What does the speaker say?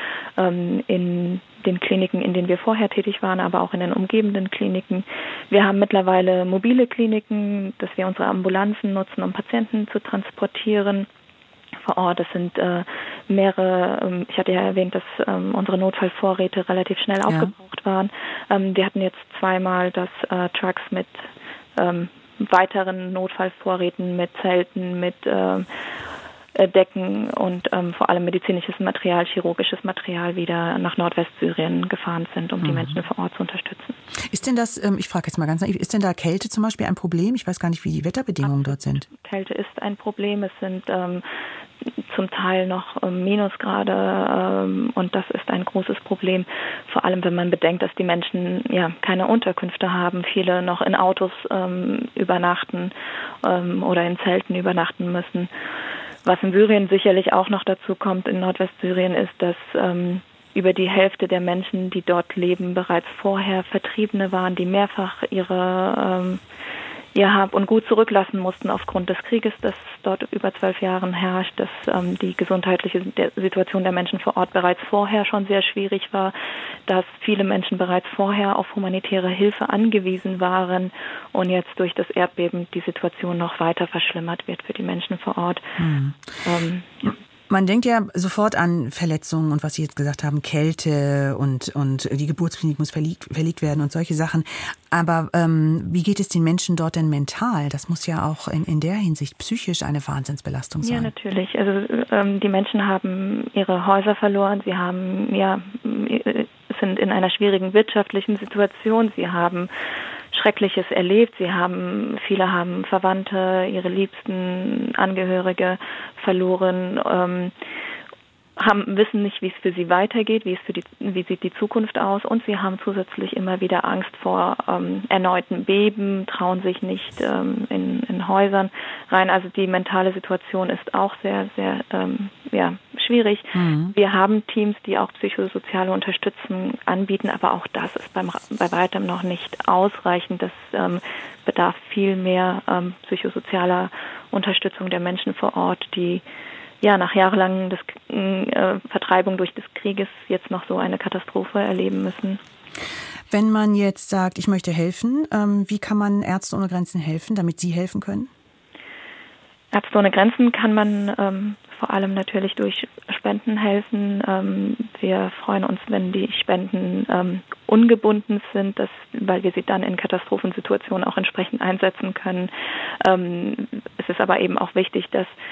ähm, in den Kliniken, in denen wir vorher tätig waren, aber auch in den umgebenden Kliniken. Wir haben mittlerweile mobile Kliniken, dass wir unsere Ambulanzen nutzen, um Patienten zu transportieren vor Ort. Es sind äh, mehrere, ähm, ich hatte ja erwähnt, dass ähm, unsere Notfallvorräte relativ schnell ja. aufgebraucht waren. Ähm, wir hatten jetzt zweimal, dass äh, Trucks mit ähm, weiteren Notfallvorräten, mit Zelten, mit äh, Decken und ähm, vor allem medizinisches Material, chirurgisches Material wieder nach Nordwestsyrien gefahren sind, um mhm. die Menschen vor Ort zu unterstützen. Ist denn das, ähm, ich frage jetzt mal ganz naiv, ist denn da Kälte zum Beispiel ein Problem? Ich weiß gar nicht, wie die Wetterbedingungen Absolut. dort sind. Kälte ist ein Problem. Es sind ähm, zum Teil noch ähm, Minusgrade ähm, und das ist ein großes Problem, vor allem wenn man bedenkt, dass die Menschen ja keine Unterkünfte haben, viele noch in Autos ähm, übernachten ähm, oder in Zelten übernachten müssen. Was in Syrien sicherlich auch noch dazu kommt, in Nordwestsyrien, ist, dass ähm, über die Hälfte der Menschen, die dort leben, bereits vorher Vertriebene waren, die mehrfach ihre ähm, ihr Hab und Gut zurücklassen mussten aufgrund des Krieges, das dort über zwölf Jahren herrscht, dass ähm, die gesundheitliche Situation der Menschen vor Ort bereits vorher schon sehr schwierig war, dass viele Menschen bereits vorher auf humanitäre Hilfe angewiesen waren und jetzt durch das Erdbeben die Situation noch weiter verschlimmert wird für die Menschen vor Ort. Mhm. Ähm, ja. Man denkt ja sofort an Verletzungen und was Sie jetzt gesagt haben, Kälte und, und die Geburtsklinik muss verlegt, verlegt werden und solche Sachen. Aber ähm, wie geht es den Menschen dort denn mental? Das muss ja auch in, in der Hinsicht psychisch eine Wahnsinnsbelastung sein. Ja, natürlich. Also ähm, die Menschen haben ihre Häuser verloren, sie haben ja sind in einer schwierigen wirtschaftlichen Situation, sie haben Schreckliches erlebt. Sie haben, viele haben Verwandte, ihre liebsten Angehörige verloren. Ähm, haben, wissen nicht, wie es für sie weitergeht, wie es für die, wie sieht die Zukunft aus und sie haben zusätzlich immer wieder Angst vor ähm, erneuten Beben, trauen sich nicht ähm, in, in Häusern rein. Also die mentale Situation ist auch sehr, sehr ähm, schwierig. Mhm. Wir haben Teams, die auch psychosoziale Unterstützung anbieten, aber auch das ist beim, bei weitem noch nicht ausreichend. Das ähm, bedarf viel mehr ähm, psychosozialer Unterstützung der Menschen vor Ort, die ja, nach jahrelangen des, äh, Vertreibung durch des Krieges jetzt noch so eine Katastrophe erleben müssen. Wenn man jetzt sagt, ich möchte helfen, ähm, wie kann man Ärzte ohne Grenzen helfen, damit Sie helfen können? Ärzte ohne Grenzen kann man ähm, vor allem natürlich durch Spenden helfen. Ähm, wir freuen uns, wenn die Spenden ähm, ungebunden sind, dass, weil wir sie dann in Katastrophensituationen auch entsprechend einsetzen können. Ähm, es ist aber eben auch wichtig, dass